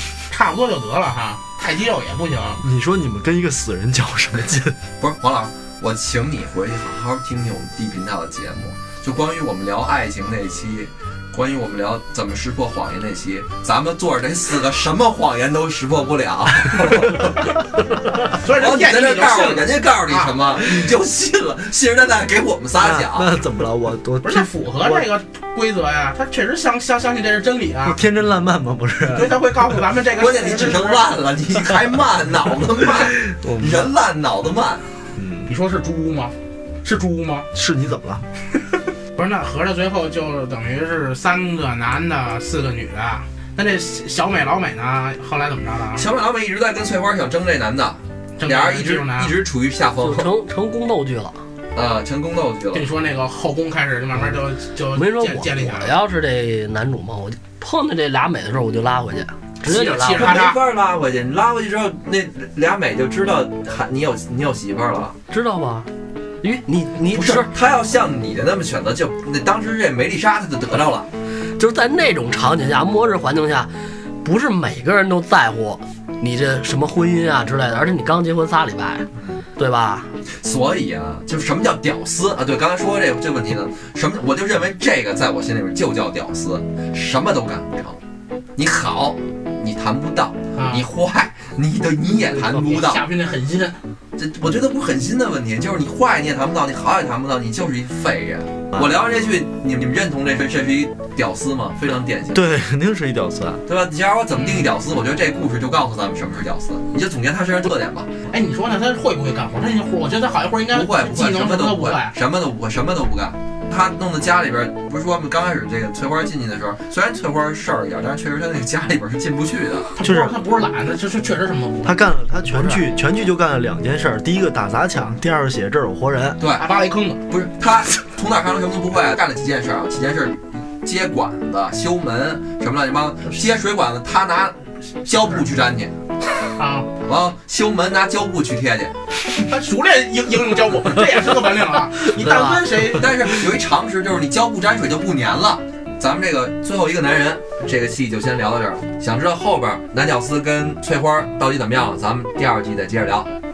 差不多就得了哈，太肌肉也不行。你说你们跟一个死人较什么劲？不是黄老师，我请你回去好好听听我们低频道的节目，就关于我们聊爱情那期，关于我们聊怎么识破谎言那期，咱们坐着这四个什么谎言都识破不了，所以然后你人家你在这告诉信了，人家告诉你什么，你就信了，信誓旦旦给我们仨讲。那怎么了？我我不是他符合这个规则呀，他确实相相相信这是真理啊，天真烂漫吗？不是，所以他会告诉咱们这个。关键你只剩烂了，你还慢，脑子慢，人烂脑子慢。嗯，你说是猪吗？是猪吗？是你怎么了？不是，那合着最后就等于是三个男的，四个女的。那这小美老美呢？后来怎么着了？小美老美一直在跟翠花想争这男的，正俩人一直一直处于下风就成成宫斗剧了。啊，成宫斗剧了跟你。说那个后宫开始就慢慢就就我跟你说，建建立起我来。我要是这男主嘛，我就碰见这俩美的时候，我就拉回去，直接就拉回去。没法拉回去，你拉回去之后，那俩美就知道还你有你有媳妇儿了。知道吧？咦，你你不是，他要像你的那么选择，就那当时这梅丽莎他就得着了。就是在那种场景下，末日环境下，不是每个人都在乎你这什么婚姻啊之类的，而且你刚结婚仨礼拜，对吧？所以啊，就是什么叫屌丝啊？对，刚才说这这问题呢，什么我就认为这个在我心里边就叫屌丝，什么都干不成。你好，你谈不到；啊你坏，你的你也谈不到。下不去那狠心，这我觉得不狠心的问题，就是你坏你也谈不到，你好也谈不到，你就是一废人。我聊完这句，你们你们认同这是这是一屌丝吗？非常典型，对，肯定是一屌丝啊。对吧？你要让我怎么定义屌丝？我觉得这故事就告诉咱们什么是屌丝，你就总结他身上特点吧。哎，你说呢？他会不会干活？他那活，我觉得他好些活应该不会不会，什么都不会。，什么都不会，什么都不干。他弄的家里边，不是说刚开始这个翠花进去的时候，虽然翠花事儿一点，但是确实他那个家里边是进不去的。他不就是他不是懒，他就是确实什么都不会。他干了，他全剧全剧就干了两件事儿，第一个打砸抢，第二个写这儿有活人。对，还挖了一坑子，不是他从哪看出什么都不会，干了几件事儿啊，几件事儿，接管子、修门什么乱七八糟，接水管子他拿胶布去粘去，啊，完了修门拿胶布去贴去。他熟练应应用胶布，这也是个本领啊！你但跟谁 但是有一常识，就是你胶布沾水就不粘了。咱们这个最后一个男人，这个戏就先聊到这儿。想知道后边男屌丝跟翠花到底怎么样了，咱们第二季再接着聊。